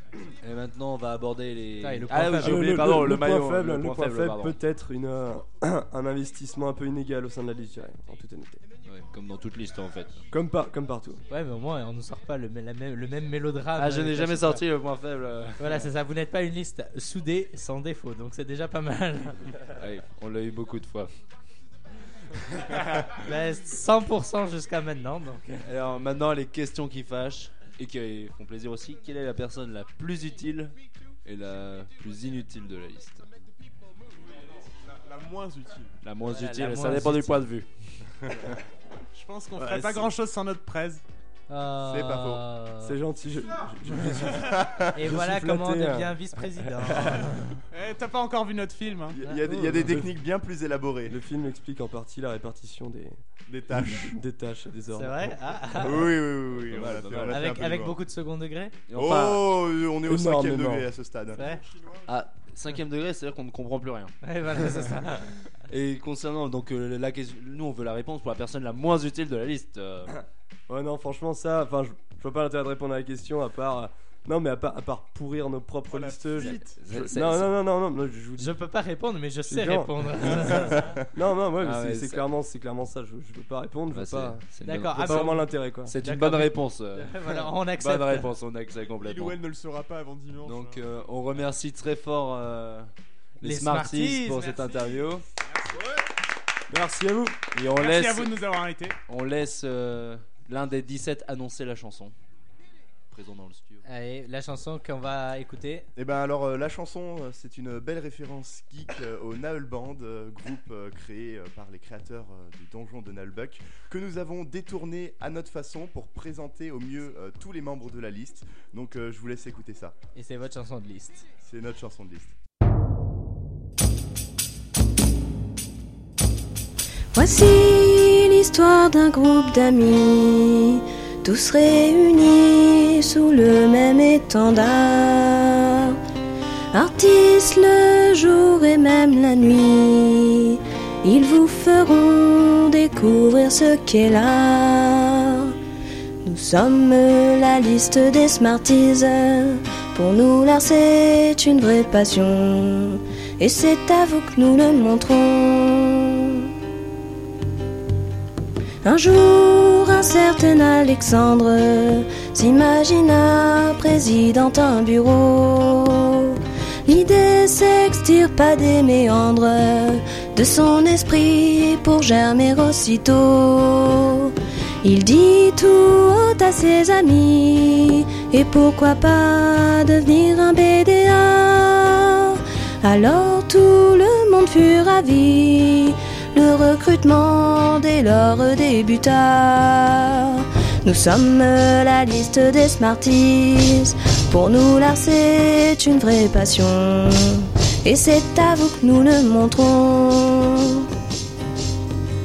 Et maintenant, on va aborder les. Ah, et le point ah oui, faible. j'ai Le- oublié, le- pardon, le, le, le maillot. point faible, le le point faible, pardon. peut être une, euh, un investissement un peu inégal au sein de la liste, je dirais, en toute honnêteté. Ouais. ouais, comme dans toute liste en fait. Comme, par, comme partout. Ouais, mais au moins, on ne sort pas le, la même, le même mélodrame. Ah, je n'ai euh, jamais qu'à chaque sorti le point faible. euh. fois. Voilà, c'est ça. Vous n'êtes pas une liste soudée sans défaut, donc c'est déjà pas mal. Ouais, on l'a eu beaucoup de fois. Mais 100% jusqu'à maintenant, donc. Alors maintenant, les questions qui fâchent et qui font plaisir aussi. Quelle est la personne la plus utile et la plus inutile de la liste La moins utile. La moins Voilà, utile, la ça moins dépend du utile. point de vue. Je pense qu'on Ouais, ferait pas c'est- grand chose sans notre presse. C'est Ah. pas C'est gentil. je- je- je- Euh, Et Je voilà suis comment on flatté, hein. devient vice-président. Eh, T'as pas encore vu notre film hein Il y, a- il y a des- il y a des techniques bien plus élaborées, le film explique en partie la répartition des, des tâches. des tâches et des c'est ordres. vrai Ah, ah. Oui, oui, oui, oui, on Pas l'a mal, fait, pas on mal. l'a fait un Avec, peu avec loin. beaucoup de second degré Et enfin, Oh, on est au cinquième énormément. degré à ce stade. Ouais, ah, cinquième degré, c'est-à-dire qu'on ne comprend plus rien. Ouais, voilà, c'est ça. Et concernant donc euh, la question, nous on veut la réponse pour la personne la moins utile de la liste. euh. Ouais, non, franchement, ça, enfin, je, je vois pas l'intérêt de répondre à la question à part. euh, non, mais à part, à part pourrir nos propres la listes. C'est- je- c'est- non, non, non, non, non, non, je, je vous dis. Je peux pas répondre, mais je sais Non. répondre. Non, non, ouais, mais Ah c'est- ouais, c'est ça- clairement, c'est clairement ça. Je, je peux pas répondre, je Bah, veux c'est- pas. c'est une D'accord. je vois Ah, pas bah, vraiment l'intérêt, quoi. bonne- C'est une D'accord. bonne réponse. euh. voilà, on accepte. Bonne réponse, on accepte Il complètement. ou elle ne le sera pas avant dimanche. Donc hein. euh, on remercie très fort euh, les, Les Smarties, Smarties, pour merci. cette interview. Merci à vous. Et on Merci à laisse, vous de nous avoir arrêtés. on laisse euh, l'un des 17 annoncer la chanson. Présent dans le studio. Allez, la chanson qu'on va écouter. Et ben alors euh, la chanson, euh, c'est une belle référence geek euh, au Naël Band, euh, groupe euh, créé euh, par les créateurs euh, du donjon de Nalbuck, que nous avons détourné à notre façon pour présenter au mieux euh, tous les membres de la liste. Donc euh, je vous laisse écouter ça. Et c'est votre chanson de liste. C'est notre chanson de liste. Voici l'histoire d'un groupe d'amis, tous réunis sous le même étendard. Artistes le jour et même la nuit, ils vous feront découvrir ce qu'est l'art. Nous sommes la liste des Smarties, pour nous l'art c'est une vraie passion, et c'est à vous que nous le montrons. Un jour, un certain Alexandre s'imagina président un bureau. L'idée s'extirpa des méandres de son esprit pour germer aussitôt. Il dit tout haut à ses amis, et pourquoi pas devenir un BDA Alors tout le monde fut ravi, le recrutement dès lors débuta. Nous sommes la liste des Smarties, pour nous l'art c'est une vraie passion, et c'est à vous que nous le montrons.